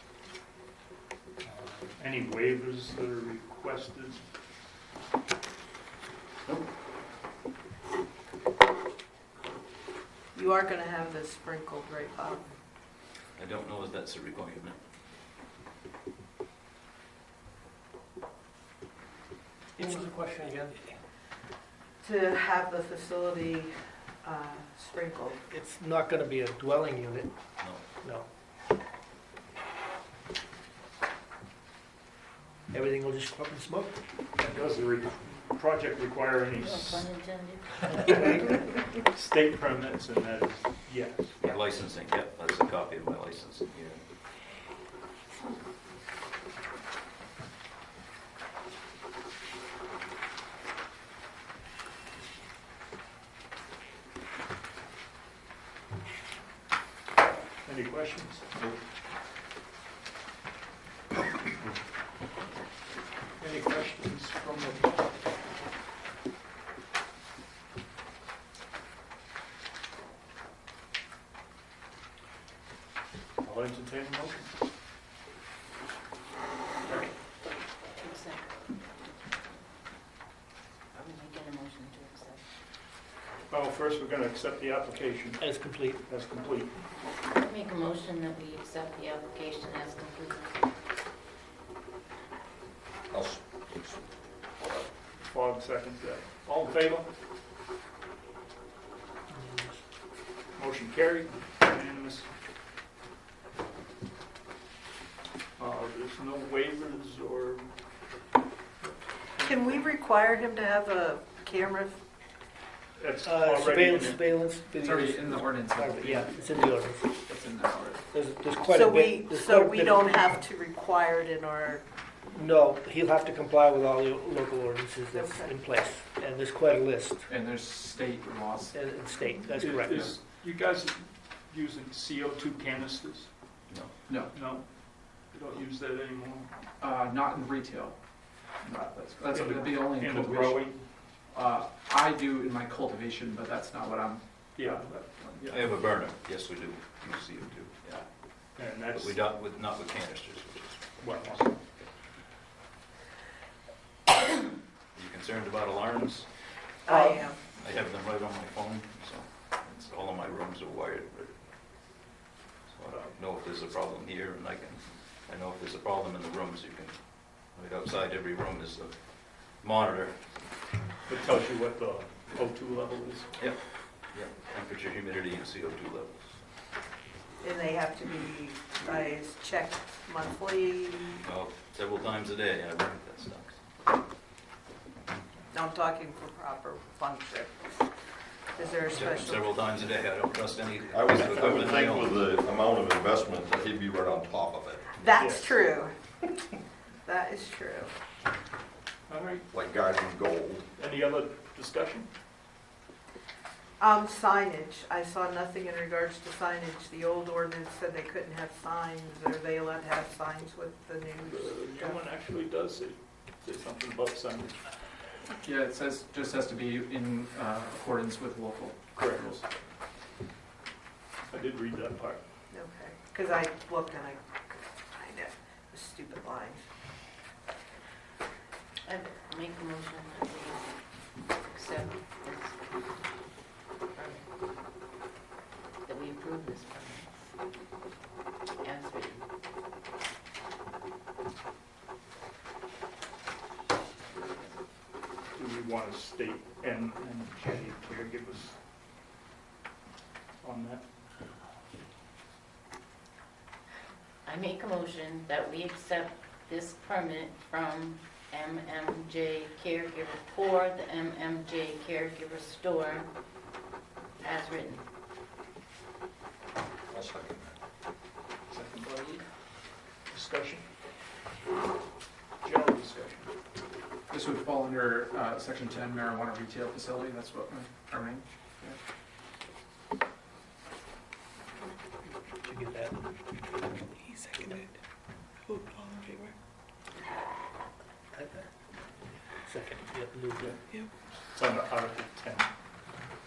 Any waivers that are requested? You are gonna have this sprinkled right up. I don't know if that's a requirement. What was the question again? To have the facility uh, sprinkled. It's not gonna be a dwelling unit, No. no. Everything will just go up in smoke? Does the re- project require any s- state permits, and that is yes. My licensing, yep, that's a copy of my license. Yeah. Any questions? Any questions from the public? I'll entertain a motion. Accept. I'm gonna get a motion to accept. Well, first, we're going to accept the application As complete. as complete. I Make a motion that we accept the application as complete. Fogg seconds that. All in favor? Uh, Motion carried, unanimous. Uh, There's no waivers or, Can we require him to have a camera? that's Uh, already in surveillance, it. surveillance, It's already videos. in the ordinance. Yeah, it's in the ordinance. It's in the ordinance. There's, there's quite a So bit. we, there's so quite a we bit- don't have to require it in our, No, he'll have to comply with all the local ordinances that's Okay. in place, and there's quite a list, And there's state laws. and and state, that's Is- correct. is- You guys using CO2 canisters? No, No, you don't use that anymore? uh, not in retail. Not- That's, that's gonna be only in In the cultivation. growing? Uh, I do in my cultivation, but that's not what I'm, Yeah, that- I yeah. have a burner, yes, we do, use CO2, yeah. and But that's, we don't, with, not with canisters, which is, well, are you concerned about alarms? I Uh, am. I have them right on my phone, so, it's, all of my rooms are wired, but, so I don't know if there's a problem here, and I can, I know if there's a problem in the rooms, you can, right outside every room is a monitor, it tells you what the O2 level is. yeah, temperature, humidity, and CO2 levels. And they have to be, I check monthly, Well, several times a day, I think that sucks. I'm talking for proper function. Is there a special? Several times a day, I don't trust any. I would, piece of I would equipment I think own. with the amount of investment that he'd be right on top of it, That's Yes. true. That is true. All right, like guys in gold. any other discussion? Um, signage, I saw nothing in regards to signage. The old ordinance said they couldn't have signs. Are they allowed to have signs with the Uh, new stuff? Someone actually does say, say something about signage. yeah, it says, just has to be in uh, accordance with local Correct. rules. I did read that part. Okay, because I looked and I, I know, the stupid lines. I make a motion that we accept this permit. That we approve this permit. As written. Do we want to state and, and Jenny caregivers on that? I make a motion that we accept this permit from MMJ Caregiver for the MMJ Caregiver Store as written. I'll second Second by Lee. Discussion? General discussion. This would fall under uh, section 10 marijuana retail facility, that's what my, our name. Should get that. Second, yep, Lou, yeah. It's under Article 10.